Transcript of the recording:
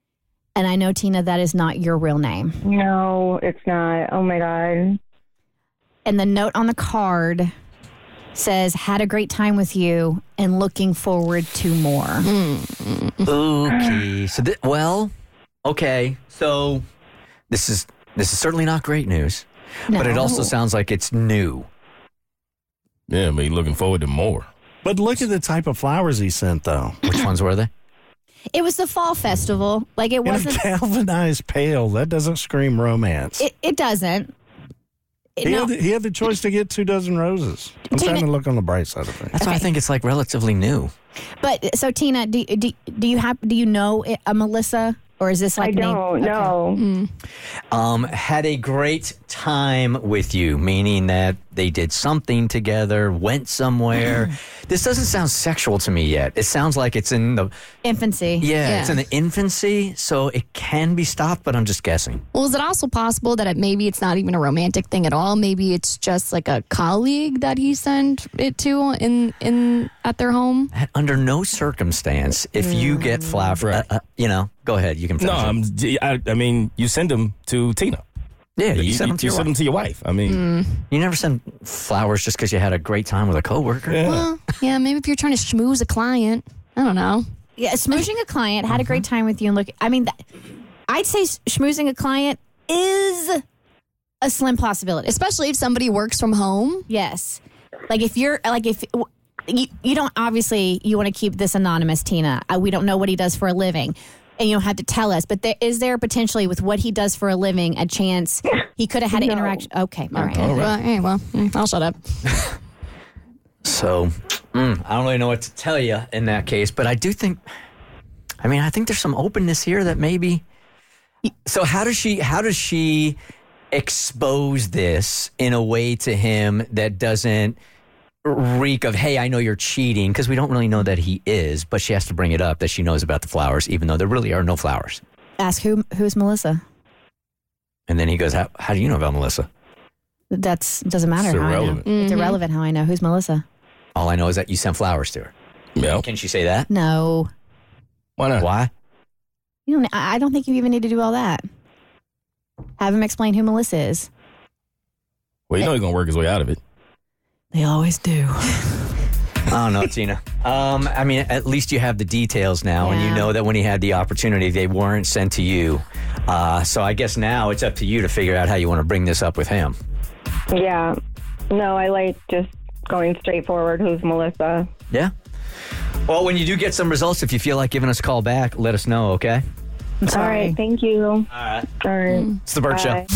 And I know, Tina, that is not your real name. No, it's not. Oh my god. And the note on the card says, Had a great time with you and looking forward to more. Okay. So, thi- well, okay. So, this is this is certainly not great news, but it also sounds like it's new. Yeah, but you looking forward to more. But look at the type of flowers he sent, though. Which ones were they? It was the fall festival. Like it In a wasn't. galvanized pail, that doesn't scream romance. It, it doesn't. It- he, no, had the, he had the choice to get two dozen roses. I'm Tina- trying to look on the bright side of things. That's why I think it's like relatively new. but so Tina, do, do, do you have do you know a Melissa or is this like I name- don't okay. know. Um, had a great time with you, meaning that they did something together, went somewhere. this doesn't sound sexual to me yet. It sounds like it's in the Infancy. yeah, it's in the infancy, so it can be stopped. But I'm just guessing. Well, is it also possible that it, maybe it's not even a romantic thing at all? Maybe it's just like a colleague that he sent it to in in at their home. That under no circumstance, if you get flowers, uh, uh, you know, go ahead. You can No, finish it. I'm, I, I mean, you send them to Tina. Yeah, you, You, send them to you your send wife. them to your wife. I mean, You never send flowers just because you had a great time with a coworker. yeah. Well, yeah, maybe if you're trying to schmooze a client, I don't know. Yeah, smooching a client, had a great time with you, and look. I mean, that, I'd say schmoozing a client is a slim possibility. Especially if somebody works from home. Yes, like if you're like if you you don't obviously you want to keep this anonymous, Tina. Uh, we don't know what he does for a living. And you don't have to tell us, but there, is there potentially with what he does for a living a chance he could have had an No. interaction? Okay, all right. Well, hey, well, I'll shut up. So mm, I don't really know what to tell you in that case, but I do think. I mean, I think there's some openness here that maybe. So how does she? How does she expose this in a way to him that doesn't reek of "Hey, I know you're cheating" because we don't really know that he is, but she has to bring it up that she knows about the flowers, even though there really are no flowers. Ask who who's Melissa. And then he goes, "How, how do you know about Melissa?" That's doesn't matter. It's how I know. irrelevant. It's mm-hmm. irrelevant how I know who's Melissa. All I know is that you sent flowers to her. yeah. Can she say that? No, Why not? Why? you don't. I I don't think you even need to do all that. Have him explain who Melissa is. Well, you know he's gonna work his way out of it. They always do. I don't know, Tina. Um, I mean, at least you have the details now, and you know that when he had the opportunity, they weren't sent to you. Uh, so I guess now it's up to you to figure out how you want to bring this up with him. Yeah. No, I like just going straight forward. Who's Melissa? Yeah. Well, when you do get some results, if you feel like giving us a call back, let us know. Okay. I'm sorry. right. Thank you. All right. All right. It's the Bert Show.